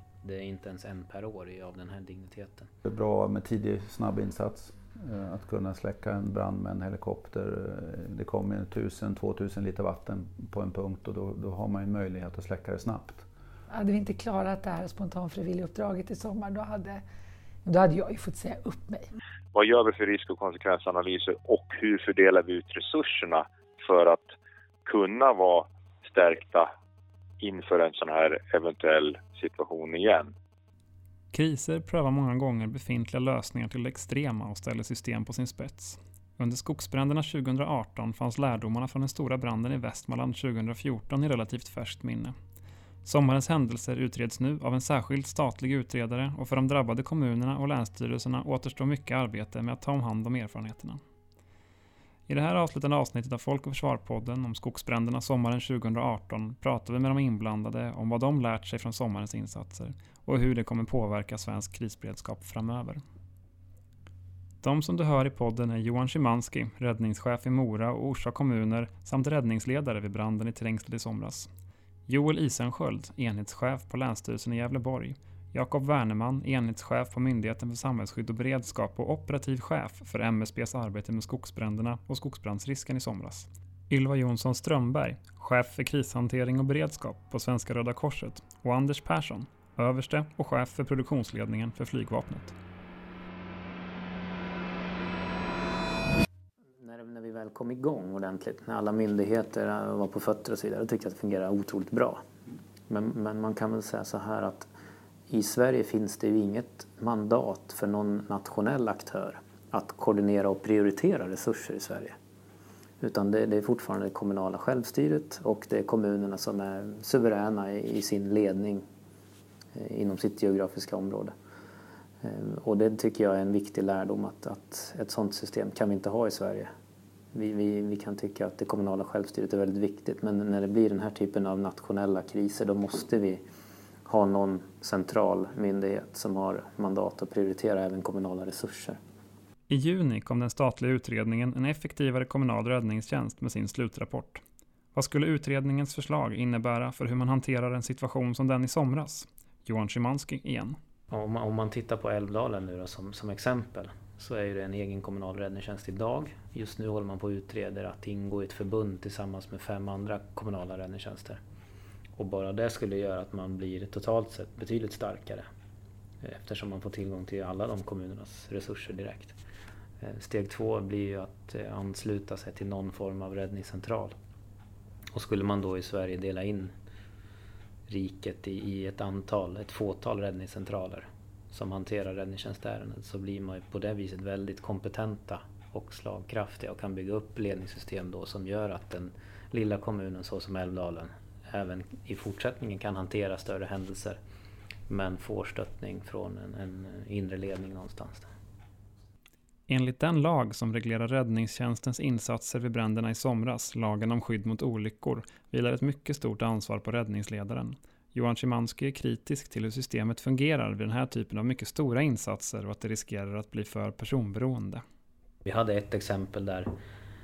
det är inte ens en per år av den här digniteten. Det är bra med tidig snabb insats. Eh, att kunna släcka en brand med en helikopter. Eh, det kommer 1000-2000 liter vatten på en punkt och då, då har man ju möjlighet att släcka det snabbt. Hade vi inte klarat det här spontanfrivilliguppdraget i sommar då hade, då hade jag ju fått säga upp mig. Vad gör vi för risk och konsekvensanalyser och hur fördelar vi ut resurserna för att kunna vara stärkta inför en sån här eventuell situation igen? Kriser prövar många gånger befintliga lösningar till extrema och ställer system på sin spets. Under skogsbränderna 2018 fanns lärdomarna från den stora branden i Västmanland 2014 i relativt färskt minne. Sommarens händelser utreds nu av en särskild statlig utredare och för de drabbade kommunerna och länsstyrelserna återstår mycket arbete med att ta om hand om erfarenheterna. I det här avslutande avsnittet av Folk och Försvar-podden om skogsbränderna sommaren 2018 pratar vi med de inblandade om vad de lärt sig från sommarens insatser och hur det kommer påverka svensk krisberedskap framöver. De som du hör i podden är Johan Szymanski, räddningschef i Mora och Orsa kommuner samt räddningsledare vid branden i Trängslet i somras. Joel Isensköld, enhetschef på Länsstyrelsen i Gävleborg. Jakob Werneman, enhetschef på Myndigheten för samhällsskydd och beredskap och operativ chef för MSBs arbete med skogsbränderna och skogsbrandsrisken i somras. Ylva Jonsson Strömberg, chef för krishantering och beredskap på Svenska Röda Korset och Anders Persson, överste och chef för produktionsledningen för flygvapnet. När, vi väl kom igång ordentligt, när alla myndigheter eh, var på fötter och så vidare, då tyckte jag att det fungerade otroligt bra. Men, men man kan väl säga så här att i Sverige finns det ju inget mandat för någon nationell aktör att koordinera och prioritera resurser i Sverige. Utan det, det är fortfarande det kommunala självstyret och det är kommunerna som är suveräna i, i sin ledning eh, inom sitt geografiska område. Eh, och det tycker jag är en viktig lärdom att, att ett sådant system kan vi inte ha i Sverige. Vi, vi, vi, kan tycka att det kommunala självstyret är väldigt viktigt men när det blir den här typen av nationella kriser då måste vi ha någon central myndighet som har mandat att prioritera även kommunala resurser. I juni kom den statliga utredningen En effektivare kommunal räddningstjänst med sin slutrapport. Vad skulle utredningens förslag innebära för hur man hanterar en situation som den i somras? Johan Szymanski igen. Om man, om man tittar på Älvdalen nu då, som, som exempel så är det en egen kommunal räddningstjänst idag. Just nu håller man på att utreda att ingå i ett förbund tillsammans med fem andra kommunala räddningstjänster. Och bara det skulle göra att man blir totalt sett betydligt starkare. Eh, eftersom man får tillgång till alla de kommunernas resurser direkt. Eh, steg två blir ju att eh, ansluta sig till någon form av räddningscentral. Och skulle man då i Sverige dela in riket i ett antal, ett fåtal räddningscentraler som hanterar räddningstjänstärenden så blir man ju på det viset väldigt kompetenta och slagkraftiga och kan bygga upp ledningssystem då som gör att den lilla kommunen så som Älvdalen även i fortsättningen kan hantera större händelser men får stöttning från en, en inre ledning någonstans. Enligt den lag som reglerar räddningstjänstens insatser vid bränderna i somras, lagen om skydd mot olyckor, vilar ett mycket stort ansvar på räddningsledaren. Johan Szymanski är kritisk till hur systemet fungerar vid den här typen av mycket stora insatser och att det riskerar att bli för personberoende. Vi hade ett exempel där,